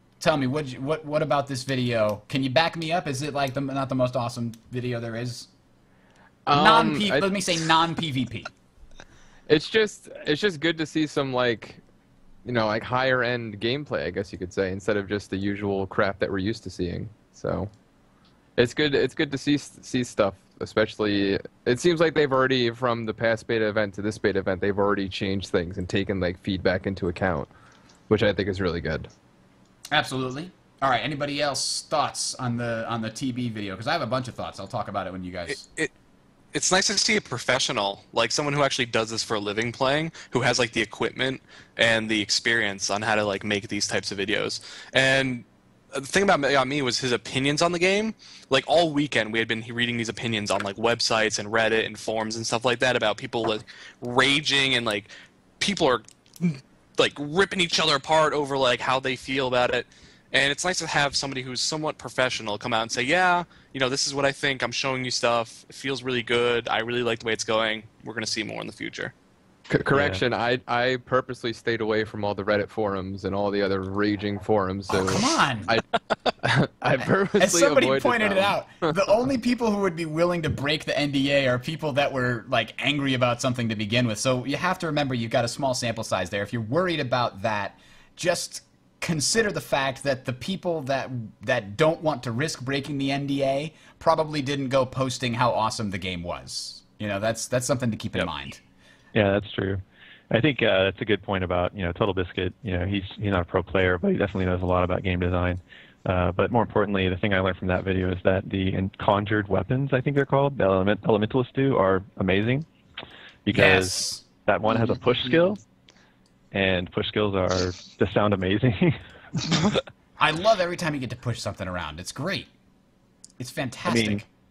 tell me what what what about this video? Can you back me up? Is it like the not the most awesome video there is? non Um, P. I- Let me say non PvP. It's just it's just good to see some like you know like higher end gameplay, I guess you could say, instead of just the usual crap that we're used to seeing. So it's good it's good to see see stuff, especially it seems like they've already from the past beta event to this beta event, they've already changed things and taken like feedback into account, which I think is really good. Absolutely. All right. Anybody else thoughts on the on the TB video? Because I have a bunch of thoughts. I'll talk about it when you guys. It, it it's nice to see a professional, like someone who actually does this for a living playing, who has like the equipment and the experience on how to like make these types of videos. And the thing about me was his opinions on the game. Like all weekend, we had been reading these opinions on like websites and Reddit and forums and stuff like that about people like raging and like people are like ripping each other apart over like how they feel about it. And it's nice to have somebody who's somewhat professional come out and say, "Yeah, you know, this is what I think. I'm showing you stuff. It feels really good. I really like the way it's going. We're going to see more in the future." C- correction, I I purposely stayed away from all the Reddit forums and all the other raging forums. So oh, come on. I I purposely As somebody avoided pointed it out, the only people who would be willing to break the NDA are people that were like angry about something to begin with. So you have to remember you've got a small sample size there. If you're worried about that, just consider the fact that the people that that don't want to risk breaking the NDA probably didn't go posting how awesome the game was. You know, that's that's something to keep in Yep. mind. Yeah, that's true. I think uh, that's a good point about you know Total Biscuit. You know, he's he's not a pro player, but he definitely knows a lot about game design. Uh, but more importantly, the thing I learned from that video is that the conjured weapons, I think they're called, the element, elementalists do, are amazing because Yes. that one has a push skill, and push skills are just sound amazing. I love every time you get to push something around. It's great. It's fantastic.